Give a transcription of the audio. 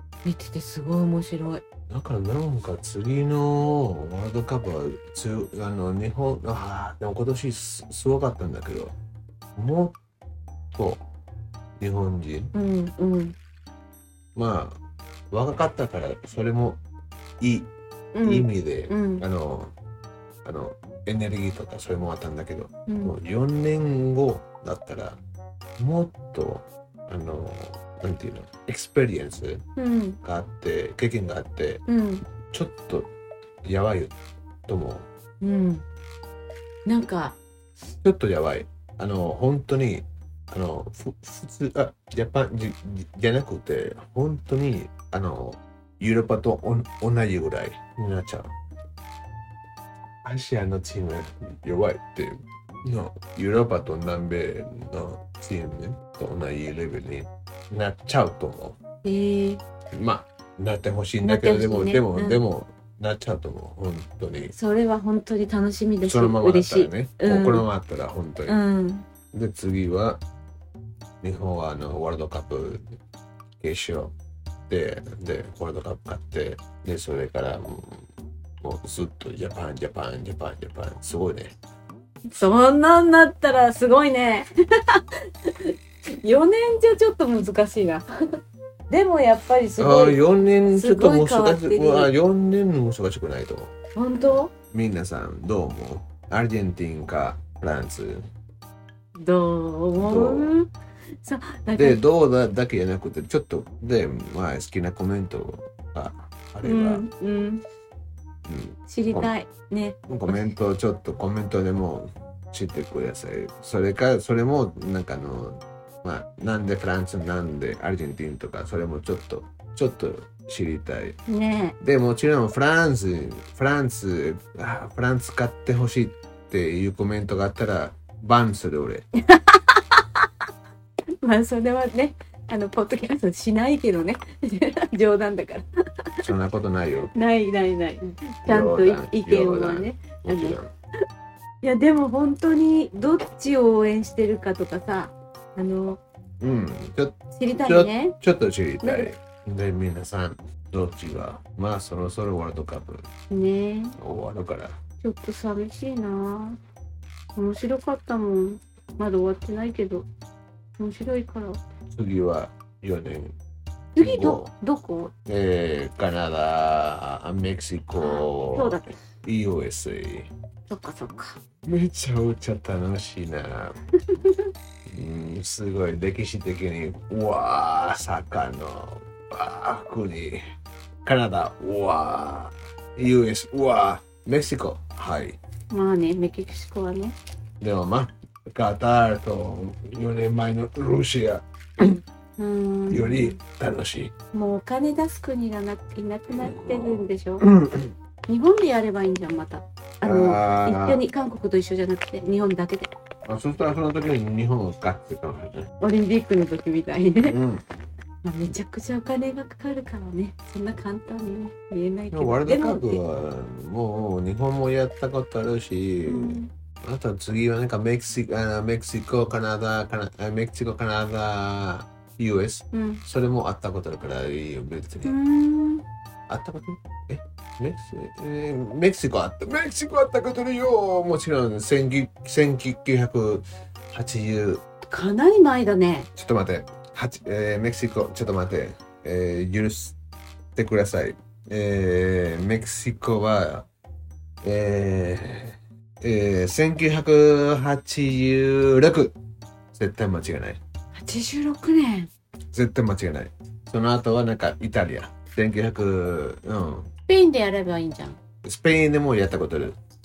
見ててすごい面白いだからなんか次のワールドカップはつあの日本あーでも今年すすごかったんだけどもっと日本人うんうんまあ若かったからそれもいいうん意味で、うんあのあのエネルギーとかそれもあったんだけどうもうん4年後だったらもっとあのなんていうのエクスペリエンスうんがあって経験があってうんちょっとやばいと思ううんなんかちょっとやばいあの本当にあのふ普通あジャパンじじじゃなくて本当にあのヨーロッパとお同じぐらいになっちゃうアジアのチーム弱いってのヨーロッパと南米のチームと同じレベルになっちゃうと思えー、うまあなってほしいんだけど、なってでほしも、いねうでも、んでもなっちゃうと思う本当にそれは本当に楽しみですそのままだっ嬉たしらいね、うんもうこのままだったら本当に、うんで、次は、日本はあのワールドカップ決勝で、で、ワールドカップ勝って、で、それからもう、もうずっとジャパン、ジャパン、ジャパン、ジャパン、すごいね。そんなんなったらすごいね。4年じゃちょっと難しいな。 でもやっぱりすああごー、い。 4年ちょっとすごい難し変わってく、るまあ、4年難しくないと思う。本当みなさん、どう思うアルゼンティンかフランス。どう思うそう、だからで、どうだだけじゃなくて、ちょっと、で、まあ、好きなコメントがあれうば、ん、うん、うん知りたい。ね。コメントちょっとコメントでも知ってください。それかそれもなんかあのまあなんでフランスなんでアルゼンティンとかそれもちょっとちょっと知りたい。ねでもちろんフランスフランスあフランス買ってほしいっていうコメントがあったらバンする俺。まあそれはね、あの、ポッドキャストしないけどね。 冗談だから。そんなことないよ。ないないない。ちゃんとい冗談意見はね。冗談もちろん。いや、でも本当にどっちを応援してるかとかさ、あの、うんちょ知りたいね。ちょっと知りたいね。で皆さんどっちがまあそろそろワールドカップね終わるから。ちょっと寂しいな面白かったもんまだ終わってないけど面白いから次は4年。次どもどこえーカナダ、メキシそうコだっけ USA。そっかそっかめちゃくちゃ楽しいな。うんすごい歴史的にうわあサッカーのうわあ国カナダうわあ US うわあメキシコはいまあね、メキシコはね。でもまあカタールと4年前のロシアうん。より楽しい、もうお金出す国がないなくなってるんでしょうん、日本でやればいいんじゃん、また。あの、あー一緒に韓国と一緒じゃなくて、日本だけで。あそしたらその時に日本を使ってたかもしれないオリンピックの時みたいにね。うん まあ、めちゃくちゃお金がかかるからね。そんな簡単にね言えないけでど。もワールドカッでプもはもう日本もやったことあるし、うんあと次はなんかメキシあメキシコ、カナダ、カナあメキシコ、カナダ、US、うん。それもあったことだからいいよ、別うに。ん。あったことえメキシ、えーメキシコあった。メキシコあったことるよもちろん、1900 1980、かなり前だね。ちょっと待って、はちえーメキシコ、ちょっと待って、えー許してください。えーメキシコは、えーえー1986。絶対間違いない。 86年。絶対間違いない。その後はなんかイタリア。1900、うスペインでやればいいんじゃん。ん。スペインでもやったことある。